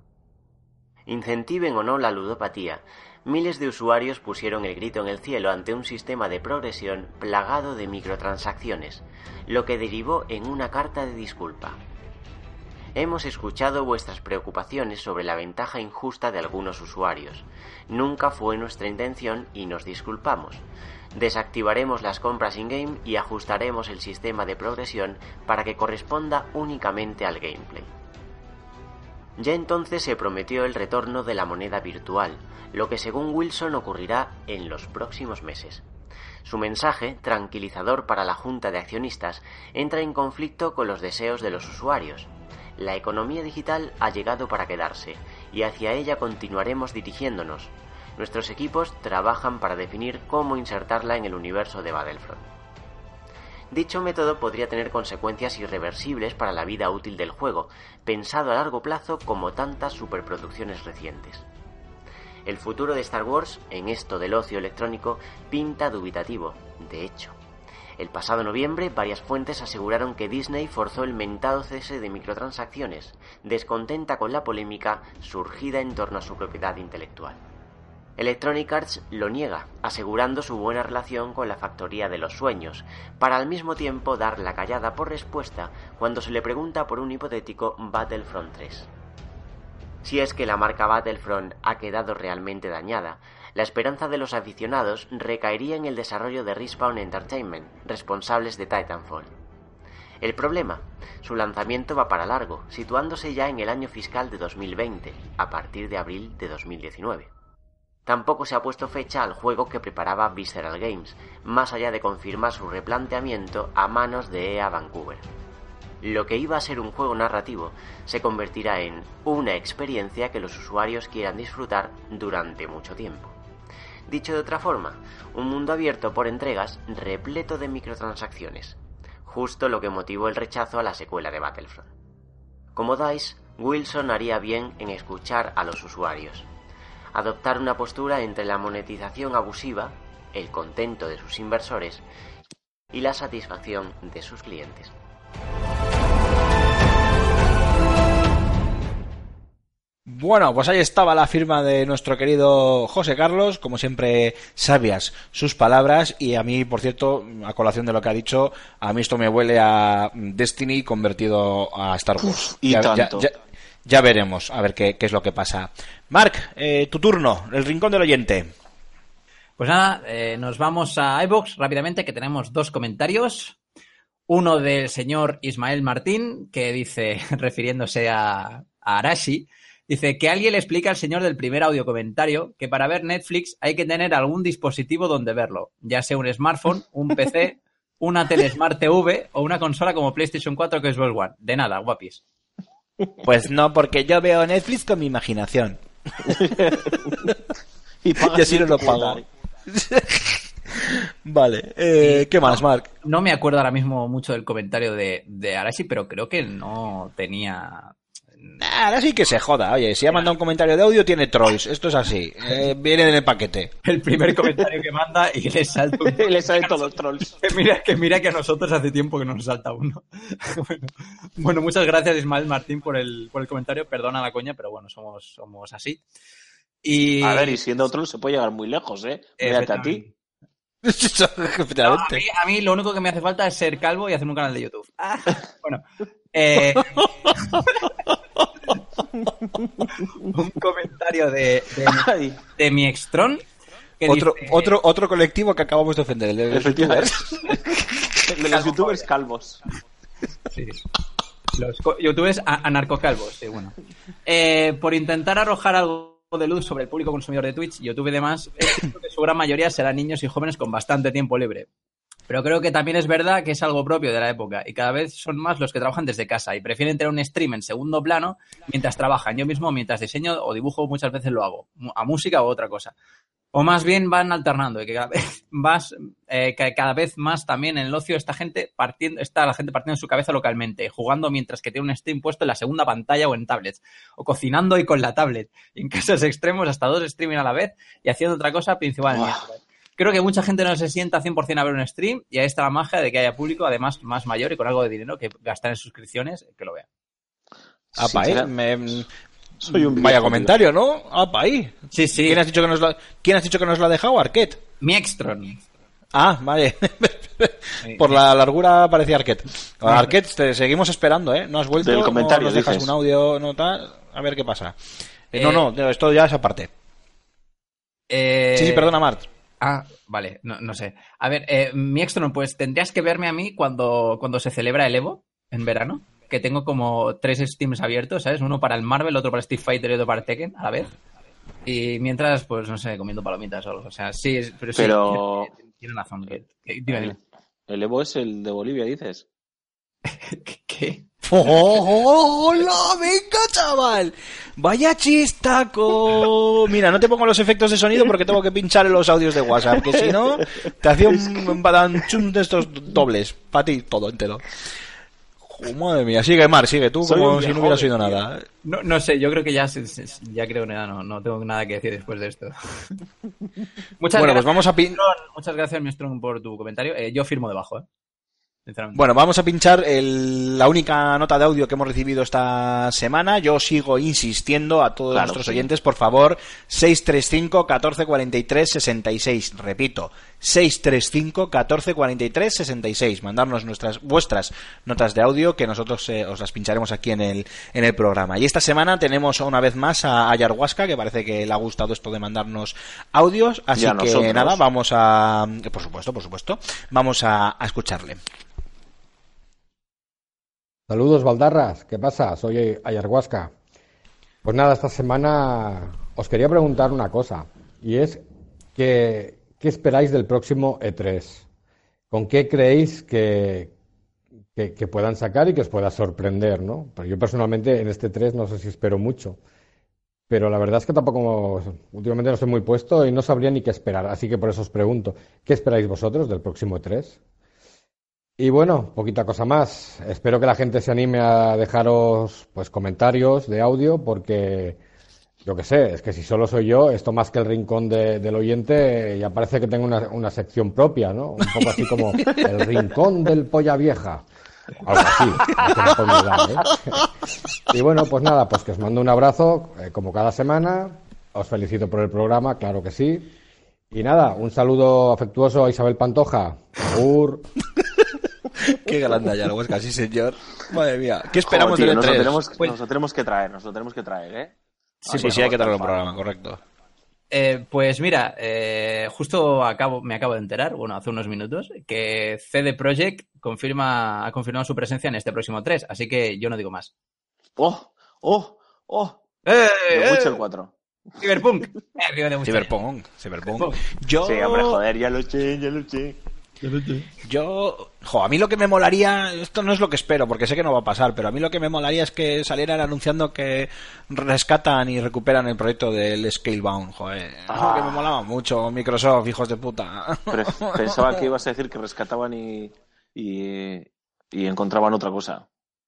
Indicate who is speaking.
Speaker 1: Incentiven o no la ludopatía, miles de usuarios pusieron el grito en el cielo ante un sistema de progresión plagado de microtransacciones, lo que derivó en una carta de disculpa. Hemos escuchado vuestras preocupaciones sobre la ventaja injusta de algunos usuarios. Nunca fue nuestra intención y nos disculpamos. Desactivaremos las compras in-game y ajustaremos el sistema de progresión para que corresponda únicamente al gameplay. Ya entonces se prometió el retorno de la moneda virtual, lo que según Wilson ocurrirá en los próximos meses. Su mensaje, tranquilizador para la Junta de Accionistas, entra en conflicto con los deseos de los usuarios. La economía digital ha llegado para quedarse, y hacia ella continuaremos dirigiéndonos. Nuestros equipos trabajan para definir cómo insertarla en el universo de Battlefront. Dicho método podría tener consecuencias irreversibles para la vida útil del juego, pensado a largo plazo como tantas superproducciones recientes. El futuro de Star Wars, en esto del ocio electrónico, pinta dubitativo, de hecho. El pasado noviembre, varias fuentes aseguraron que Disney forzó el mentado cese de microtransacciones, descontenta con la polémica surgida en torno a su propiedad intelectual. Electronic Arts lo niega, asegurando su buena relación con la Factoría de los Sueños, para al mismo tiempo dar la callada por respuesta cuando se le pregunta por un hipotético Battlefront 3. Si es que la marca Battlefront ha quedado realmente dañada, la esperanza de los aficionados recaería en el desarrollo de Respawn Entertainment, responsables de Titanfall. El problema, su lanzamiento va para largo, situándose ya en el año fiscal de 2020, a partir de abril de 2019. Tampoco se ha puesto fecha al juego que preparaba Visceral Games, más allá de confirmar su replanteamiento a manos de EA Vancouver. Lo que iba a ser un juego narrativo se convertirá en una experiencia que los usuarios quieran disfrutar durante mucho tiempo. Dicho de otra forma, un mundo abierto por entregas repleto de microtransacciones, justo lo que motivó el rechazo a la secuela de Battlefront. Como DICE, Wilson haría bien en escuchar a los usuarios, adoptar una postura entre la monetización abusiva, el contento de sus inversores y la satisfacción de sus clientes.
Speaker 2: Bueno, pues ahí estaba la firma de nuestro querido José Carlos, como siempre sabias sus palabras y a mí, por cierto, a colación de lo que ha dicho, a mí esto me huele a Destiny convertido a Star Wars.
Speaker 3: y
Speaker 2: ya, ya-
Speaker 3: tanto.
Speaker 2: ya- ya veremos a ver qué, qué es lo que pasa. Marc, eh, tu turno, el rincón del oyente.
Speaker 4: Pues nada, eh, nos vamos a iVoox rápidamente, que tenemos dos comentarios. Uno del señor Ismael Martín, que dice, refiriéndose a, a Arashi, dice que alguien le explica al señor del primer audio comentario que para ver Netflix hay que tener algún dispositivo donde verlo, ya sea un smartphone, un PC, una tele Smart TV o una consola como PlayStation 4 que es Xbox One. De nada, guapis.
Speaker 2: Pues no, porque yo veo Netflix con mi imaginación.
Speaker 3: Y pagas
Speaker 2: Y así no lo pago. vale, eh, ¿qué más, Marc?
Speaker 4: No me acuerdo ahora mismo mucho del comentario de, de Arashi, pero creo que no tenía
Speaker 2: Ahora sí que se joda. Oye, si ha mandado un comentario de audio, tiene trolls. Esto es así. Eh, viene en el paquete.
Speaker 4: El primer comentario que manda y le salta un...
Speaker 3: Le salen todos los trolls.
Speaker 4: Que mira, que mira que a nosotros hace tiempo que nos salta uno. bueno, bueno, muchas gracias Ismael Martín por el, por el comentario. Perdona la coña, pero bueno, somos, somos así. Y...
Speaker 3: A ver, y siendo troll se puede llegar muy lejos, ¿eh? Mírate a ti.
Speaker 4: No, a, mí, a mí lo único que me hace falta es ser calvo y hacer un canal de YouTube. Ah, bueno, eh, un comentario de, de, mi extron. que
Speaker 2: Otro,
Speaker 4: dice-
Speaker 2: otro, otro colectivo que acabamos de ofender, el de los youtubers.
Speaker 3: El de los youtubers calvos.
Speaker 4: Sí. Los youtubers anarcocalvos, sí, bueno. Eh, por intentar arrojar algo de luz sobre el público consumidor de Twitch, YouTube y demás, es que su gran mayoría serán niños y jóvenes con bastante tiempo libre. Pero creo que también es verdad que es algo propio de la época y cada vez son más los que trabajan desde casa y prefieren tener un stream en segundo plano mientras trabajan. Yo mismo, mientras diseño o dibujo, muchas veces lo hago, a música o otra cosa. O más bien van alternando y que cada vez más, eh, cada vez más también en el ocio esta gente partiendo, está la gente partiendo en su cabeza localmente, jugando mientras que tiene un stream puesto en la segunda pantalla o en tablets, o cocinando y con la tablet, en casos extremos hasta dos streaming a la vez y haciendo otra cosa principalmente. Creo que mucha gente no se sienta 100% a ver un stream y ahí está la magia de que haya público, además más mayor y con algo de dinero que gastar en suscripciones, que lo vea.
Speaker 3: Sincera-
Speaker 2: Me-
Speaker 3: Soy un
Speaker 2: Vaya comentario, ¿no? Apa, ahí.
Speaker 4: Sí, sí.
Speaker 2: ¿Quién has dicho que nos lo, ¿quién has dicho que nos lo ha dejado? Arquette.
Speaker 4: Mi Extron.
Speaker 2: Ah, vale. Por la largura parecía Arquette. Arquette, te seguimos esperando, ¿eh? No has vuelto,
Speaker 3: Del comentario,
Speaker 2: no nos dejas
Speaker 3: dices.
Speaker 2: un audio, no tal. A ver qué pasa. Eh,
Speaker 4: Eh,
Speaker 2: no, no, esto ya es aparte.
Speaker 4: Eh,
Speaker 2: Sí, sí, perdona, Mart.
Speaker 4: Ah, vale, no, no sé. A ver, eh, mi Extron, pues tendrías que verme a mí cuando, cuando se celebra el Evo en verano. Que tengo como tres Steams abiertos, ¿sabes? Uno para el Marvel, otro para Street Fighter y otro para Tekken a la vez. Y mientras, pues no sé, comiendo palomitas o algo. O sea, sí, pero sí.
Speaker 3: Pero-
Speaker 4: tiene- Tiene razón. que- que- dime, dime.
Speaker 3: El Evo es el de Bolivia, dices.
Speaker 4: ¿Qué- ¿Qué?
Speaker 2: ¡Oh, hola! ¡Venga, chaval! ¡Vaya chistaco! Mira, no te pongo los efectos de sonido porque tengo que pinchar en los audios de WhatsApp, que si no, te hacía un badanchum de estos dobles. Para ti, todo entero. Jo, madre mía, sigue, Mar, sigue tú
Speaker 3: Soy
Speaker 2: como si no oído
Speaker 3: tío.
Speaker 2: nada.
Speaker 4: No, no sé, yo creo que ya, ya creo que ya no, no tengo nada que decir después de esto. Muchas
Speaker 2: Bueno, pues
Speaker 4: gracias,
Speaker 2: vamos a pin-
Speaker 4: Strong. Muchas gracias, mi Strong, por tu comentario. Eh, yo firmo debajo, ¿eh?
Speaker 2: Bueno, vamos a pinchar el- la única nota de audio que hemos recibido esta semana. Yo sigo insistiendo a todos
Speaker 3: Claro,
Speaker 2: nuestros
Speaker 3: sí.
Speaker 2: oyentes, por favor, 635 14 43 66. Repito, 635 14 43 66. Mandarnos nuestras vuestras notas de audio que nosotros eh, os las pincharemos aquí en el en el programa. Y esta semana tenemos una vez más a Ayarhuasca, que parece que le ha gustado esto de mandarnos audios, así que
Speaker 3: nosotros.
Speaker 2: nada, vamos a por supuesto, por supuesto, vamos a, a escucharle.
Speaker 5: Saludos, Baldarras. ¿Qué pasa? Soy Ayarhuasca. Pues nada, esta semana os quería preguntar una cosa, y es que, ¿qué esperáis del próximo E3? ¿Con qué creéis que, que, puedan sacar y que os pueda sorprender, ¿no? Pero yo personalmente en este 3 no sé si espero mucho, pero la verdad es que tampoco, últimamente no estoy muy puesto y no sabría ni qué esperar, así que por eso os pregunto, ¿qué esperáis vosotros del próximo E E3? Y bueno, poquita cosa más. Espero que la gente se anime a dejaros pues comentarios de audio porque yo qué sé, es que si solo soy yo, esto más que el rincón de- del oyente, ya parece que tengo una, una sección propia, ¿no? Un poco así como el rincón del polla vieja. Algo así, olvidar, ¿eh? Y bueno, pues nada, pues que os mando un abrazo, eh, como cada semana. Os felicito por el programa, claro que sí. Y nada, un saludo afectuoso a Isabel Pantoja.
Speaker 2: Qué grande allá, Huesca, sí señor. Madre mía. ¿Qué
Speaker 3: Joder,
Speaker 2: esperamos
Speaker 3: tío,
Speaker 2: del
Speaker 3: nos, lo
Speaker 2: E3?
Speaker 3: tenemos,
Speaker 4: Pues-
Speaker 3: nos lo tenemos que traer, nos lo tenemos que traer, ¿eh?
Speaker 2: Sí, sí, sí, hay que traerlo al programa, correcto.
Speaker 4: Eh, pues mira, eh, justo acabo, me acabo de enterar, bueno, hace unos minutos, que CD Projekt confirma, ha confirmado su presencia en este próximo 3, así que yo no digo más.
Speaker 3: ¡Oh! ¡Oh! ¡Oh!
Speaker 4: ¡Eh! Eh!
Speaker 3: Witcher 4.
Speaker 4: Cyberpunk. Eh, arriba de Witcher.
Speaker 2: Cyberpunk, Cyberpunk. Yo,
Speaker 3: Sí, hombre, joder, ya lo sé, ya lo sé.
Speaker 2: Yo, jo, a mí lo que me molaría, esto no es lo que espero, porque sé que no va a pasar, pero a mí lo que me molaría es que salieran anunciando que rescatan y recuperan el proyecto del Scalebound, joder. Es lo que me molaba mucho, Microsoft, hijos de puta.
Speaker 3: Pero pensaba que ibas a decir que rescataban y, y, y encontraban otra cosa.